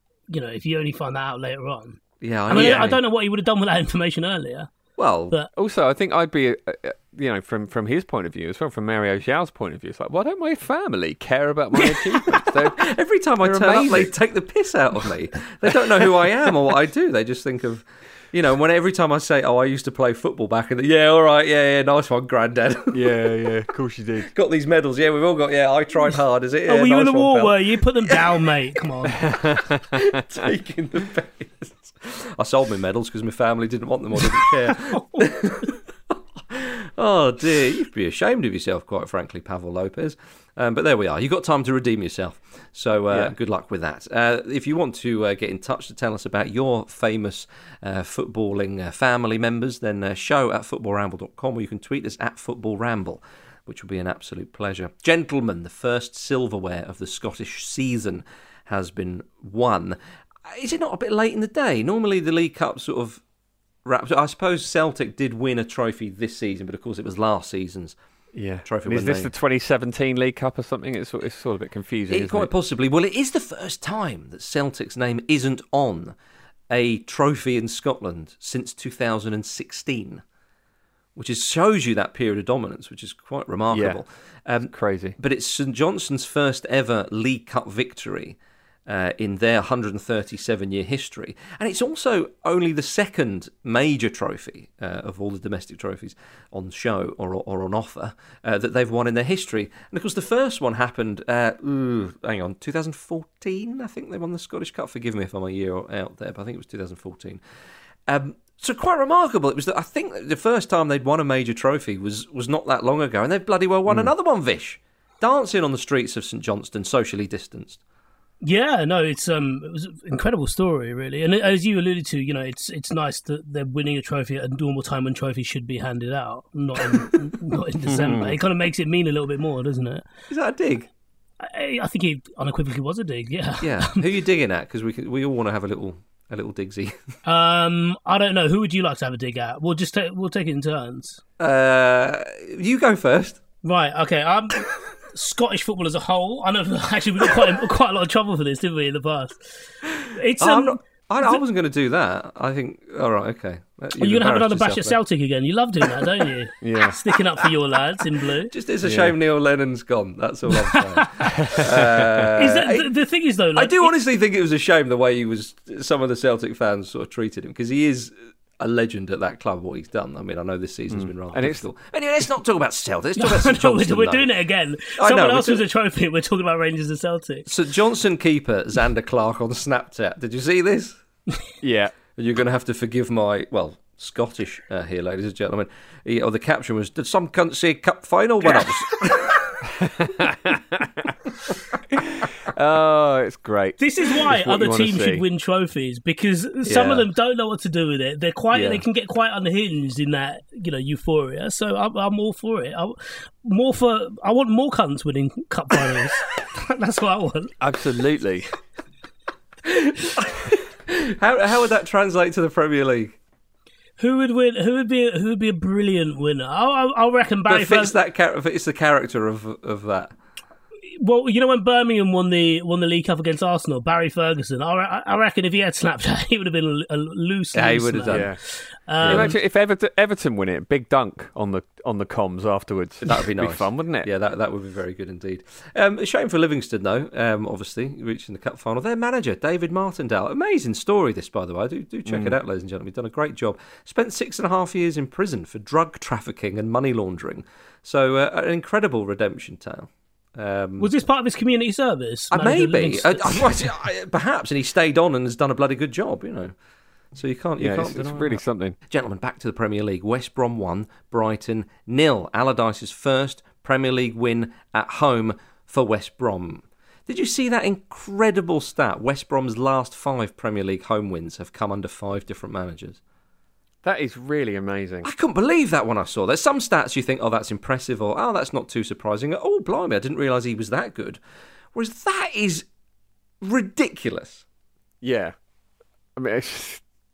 you know, if you only find that out later on. Yeah, I mean, yeah. I don't know what he would have done with that information earlier. Well, but also, I think I'd be, uh, uh, you know, from from his point of view as well, from Mario João's point of view, it's like, why don't my family care about my achievements? They're- Every time I they're turn up, they take the piss out of me. They don't know who I am or what I do. They just think of, you know, when every time I say, "Oh, I used to play football back in the," yeah, all right, yeah, yeah, nice one, Granddad. yeah, yeah, of course you did. got these medals. Yeah, we've all got. Yeah, I tried hard. Is it? Oh, yeah, oh, were you in the war? pal. Were you? Put them down, mate. Come on. taking the piss. I sold my medals because my family didn't want them or didn't care. Oh dear, you'd be ashamed of yourself, quite frankly, Pavel Lopez. Um, but there we are. You've got time to redeem yourself. So uh, Yeah. good luck with that. Uh, if you want to uh, get in touch to tell us about your famous uh, footballing uh, family members, then uh, show at footballramble.com or you can tweet us at footballramble which will be an absolute pleasure. Gentlemen, the first silverware of the Scottish season has been won. Is it not a bit late in the day? Normally, the League Cup sort of I suppose Celtic did win a trophy this season, but of course, it was last season's Yeah. trophy. Is this they- the 2017 League Cup or something? It's, it's sort of a bit confusing. It, quite it? possibly. Well, it is the first time that Celtic's name isn't on a trophy in Scotland since 2016, which is, shows you that period of dominance, which is quite remarkable. Um, crazy. But it's St Johnstone's first ever League Cup victory. Uh, in their 137 year history. And it's also only the second major trophy uh, of all the domestic trophies on show or, or on offer uh, that they've won in their history. And of course, the first one happened, uh, ooh, hang on, 2014, I think they won the Scottish Cup. Forgive me if I'm a year out there, but I think it was 2014. Um, so quite remarkable. It was that I think the first time they'd won a major trophy was was not that long ago, and they've bloody well won another one. Vish dancing on the streets of St Johnstone, socially distanced. Yeah, no, it's um, it was an incredible story, really. And as you alluded to, you know, it's it's nice that they're winning a trophy at a normal time when trophies should be handed out, not in, not in December. It kind of makes it mean a little bit more, doesn't it? Is that a dig? I, I think it unequivocally was a dig. Yeah. Yeah, who are you digging at? Because we can, we all want to have a little a little digsy. Um, I don't know. Who would you like to have a dig at? We'll just take we'll take it in turns. Uh, you go first. Right. Okay. Um, Scottish football as a whole. I know. Actually, we got quite quite a lot of trouble for this, didn't we, in the past? It's I'm um. not, I, I wasn't going to do that. I think. All right. Okay. You're you going to have another bash at Celtic again? You love doing that, don't you? Yeah. Sticking up for your lads in blue. Just it's a shame Neil Lennon's gone. That's all I'm saying. uh, Is that, the, the thing is though, I do honestly think it was a shame the way he was. Some of the Celtic fans sort of treated him because he is a legend at that club. What he's done. I mean, I know this season's been rather And it's- difficult. Anyway, let's not talk about Celtic. Let's talk No, about St no, we're, we're though. doing it again. I know, Someone we're else do- a trophy. We're talking about Rangers and Celtic. St Johnstone keeper Zander Clark on Snapchat. Did you see this? Yeah. You're going to have to forgive my well Scottish uh, here, ladies and gentlemen. He, or the caption was, "Did some cunt say cup final winners?" Oh, it's great. This is why other teams should win trophies because some Yeah. of them don't know what to do with it. They're quite, Yeah. they can get quite unhinged in that you know euphoria. So I'm, I'm all for it. I, more for, I want more cunts winning cup finals. That's what I want. Absolutely. how how would that translate to the Premier League? Who would win? Who would be? Who would be a brilliant winner? I, I, I reckon Barry. But fits Ferg- that fits the character of of that. Well, you know when Birmingham won the won the League Cup against Arsenal, Barry Ferguson. I, I reckon if he had Snapchat, he would have been a, a loose. Yeah, he would have man. done. Um, Imagine if Everton, Everton win it, big dunk on the on the comms afterwards. That would be nice. fun, wouldn't it? Yeah, that that would be very good indeed. Um, a shame for Livingston though. Um, obviously reaching the cup final. Their manager David Martindale, amazing story. This, by the way, do do check it Mm. out, ladies and gentlemen. He's done a great job. Spent six and a half years in prison for drug trafficking and money laundering. So uh, an incredible redemption tale. Um, Was this part of his community service? uh, maybe, uh, otherwise, I- perhaps, and he stayed on and has done a bloody good job. You know, so you can't. You Yeah, can't it's, it's deny really that. something. Gentlemen, back to the Premier League. West Brom 1, Brighton nil. Allardyce's first Premier League win at home for West Brom. Did you see that incredible stat? West Brom's last five Premier League home wins have come under five different managers. That is really amazing. I couldn't believe that when I saw. There's some stats you think, oh, that's impressive, or oh, that's not too surprising. Oh, blimey, I didn't realise he was that good. Whereas that is ridiculous. Yeah, I mean, it's,